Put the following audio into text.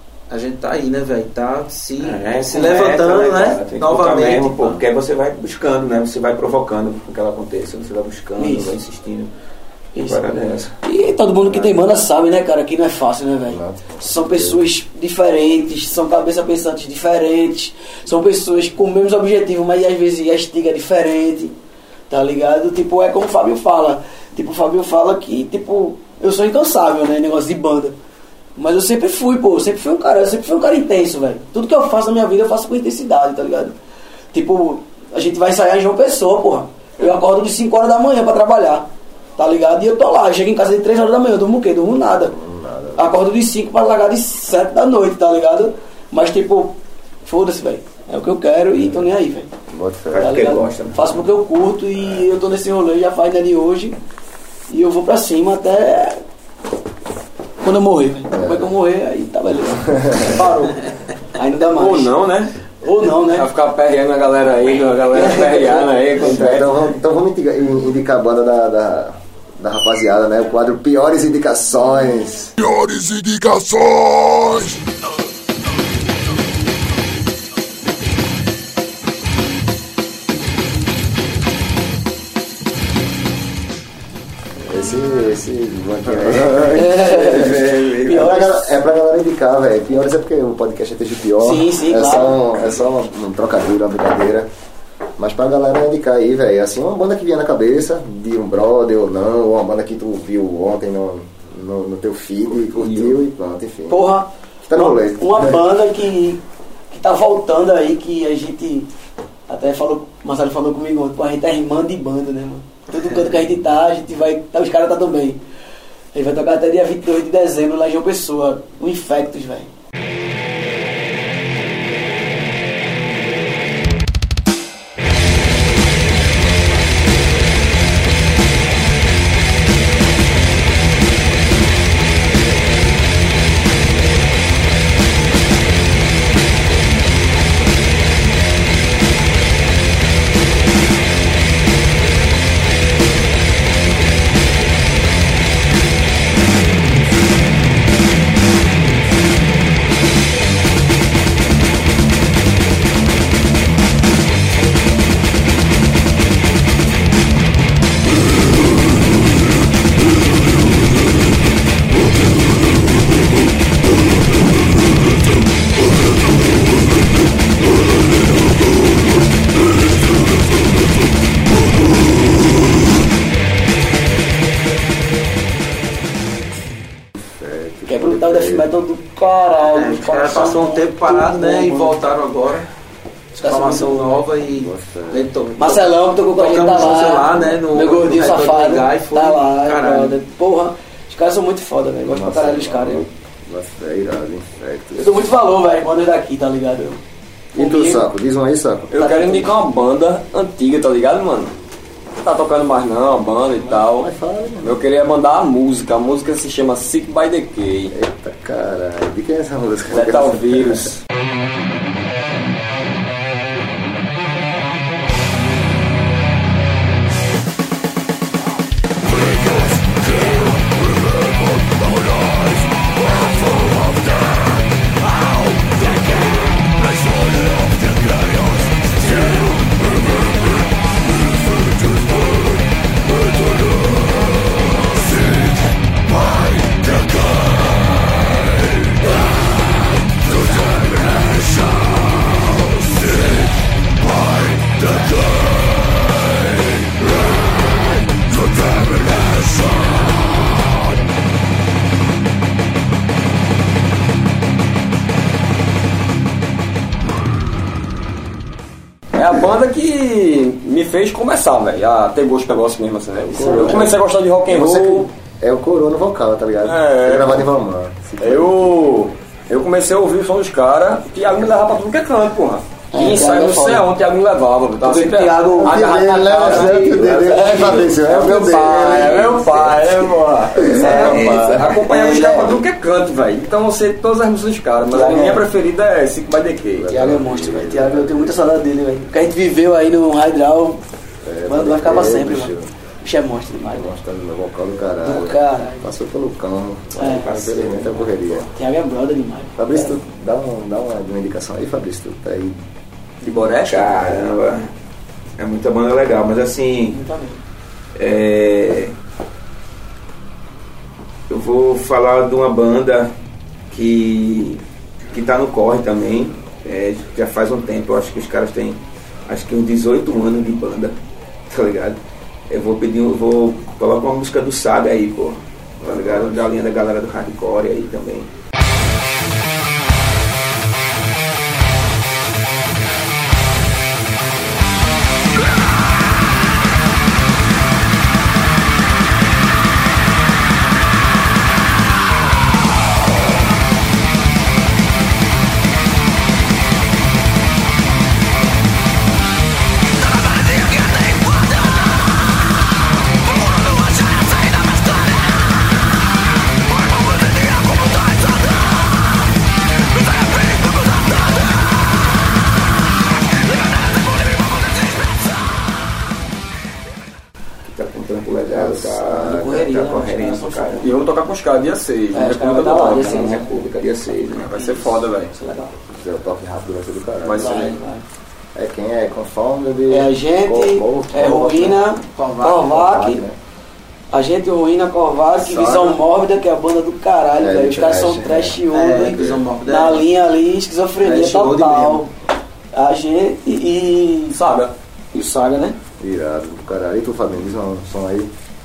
a gente tá aí, né, velho? Tá se, É, se meta, levantando, cara? né? Focar Novamente. mesmo, pô, porque aí você vai buscando, né? Você vai provocando que ela aconteça, você vai buscando, Isso. vai insistindo. Isso. E todo mundo que tem banda sabe, né, cara, que não é fácil, né, velho? São pessoas diferentes, são cabeça pensantes diferentes, são pessoas com o mesmo objetivo, mas às vezes a estiga é diferente, tá ligado? Tipo, é como o Fábio fala. Tipo, o Fábio fala que, tipo, eu sou incansável, né, negócio de banda. Mas eu sempre fui, pô, eu sempre fui um cara, eu sempre fui um cara intenso, velho. Tudo que eu faço na minha vida eu faço com intensidade, tá ligado? Tipo, a gente vai ensaiar em João Pessoa, porra. Eu acordo de 5 horas da manhã pra trabalhar, tá ligado? E eu tô lá, eu chego em casa de 3 horas da manhã, eu durmo o quê? Durmo nada. Acordo de 5 pra largar de 7 da noite, tá ligado? Mas tipo, foda-se, velho. É o que eu quero e tô nem aí, velho. Tá ligado? gosta, né? Faço porque eu curto e eu tô nesse rolê já faz né, de hoje. E eu vou pra cima até quando eu morrer, velho. Depois que eu morrer, aí tá beleza. Parou. Ainda mais. Ou não, né? Ou não, né? Vai ficar perreando a galera aí, a galera perreando aí com o Então, então vamos indicar, indicar a banda da, da, da rapaziada, né? O quadro Piores Indicações. Piores indicações. Esse, esse banquinho aí. É Piores. pra, gal- é pra galera indicar, velho. Piores é porque o podcast é TG Pior. Sim, sim, é claro. Só é só um, um trocadilho, uma brincadeira. Mas pra galera indicar aí, velho. Assim, uma banda que vinha na cabeça, de um brother ou não, ou uma banda que tu viu ontem no, no, no teu feed e curtiu e pronto, enfim. Porra, Tá uma, rolê. uma banda que, que tá voltando aí, que a gente até falou, o Marcelo falou comigo ontem, a gente é irmã de banda, né, mano? Todo canto que a gente tá, a gente vai. Tá, os caras tá também. A gente vai tocar até dia 22 de dezembro lá em João Pessoa, o Infectus, velho. Parado, né? E voltaram agora. Caras são Formação bons. nova e. To- Marcelão que tocou com a gente tá lá. lá, né, no- meu gordinho no safado. E foi tá lá, caralho. Porra, os caras são muito foda, velho. Gosto pra caralho dos caras. Eu, Nossa, é irado, infecto. eu dou muito valor, velho, bandas daqui, tá ligado? Eu, E tu, Saco? Diz um aí, Saco. Eu quero indicar uma banda antiga, tá ligado, mano? Não tá tocando mais não, a banda e tal. Mas fala, mano. Eu queria mandar a música. A música se chama Sick by Decay. Eita caralho. De quem é essa música? Letal Vírus. Que fez começar, velho, a ter gosto negócio mesmo, assim, né? Eu comecei a gostar de rock and roll. que- É o coroa vocal, tá ligado? É. É gravado em Valmar. Eu, eu comecei a ouvir o som dos caras, o Thiago me levava pra tudo que é canto, porra. É, E é não sei aonde o Thiago me levava. Porque na Ele leva dele, é, é o meu meu pai, é meu pai, é porra. É, É, porra. Acompanhava os é, caras é. tudo que é canto, velho. Então eu sei todas as músicas dos caras, mas a minha é. preferida é Sick by Decay. Thiago é monstro, velho. Thiago, eu tenho muita saudade dele, velho. O que a gente viveu aí no Hydral vai, vai ficar pra é, sempre, mano. O bicho é monstro demais. Gosta do vocal do caralho. Do caralho. Passou pelo cão. É. Infelizmente é correria. Thiago é brother demais. Fabrício, dá, um, dá uma, uma indicação aí, Fabrício. Tá aí. De Boreste? Caramba. É muita banda legal, mas assim. É, eu vou falar de uma banda que que tá no corre também. É, já faz um tempo, eu acho que os caras têm acho que uns 18 anos de banda, tá ligado? Eu vou pedir, eu vou colocar uma música do Saga aí, pô. Tá ligado? Da linha da galera do hardcore aí também. Tocar dia 6, É, né? caras República dar lá, dia seis. Na República, dia 6, né? Vai ser foda, velho. Isso é legal. Se fizer o toque rápido, vai ser do caralho. Vai ser. Vai, vai. É quem é? Confounded? É a gente, Cor- é Cor- Ruína, Corvac, né? a gente, Ruína, Corvac, Saga. Visão Mórbida, que é a banda do caralho, É, velho. Os caras trash, são trash É, é, Visão Na é- linha ali, esquizofrenia É, total. A gente e, Saga. e o Saga, né? Irado do caralho. E tu, Fabinho, diz um som aí.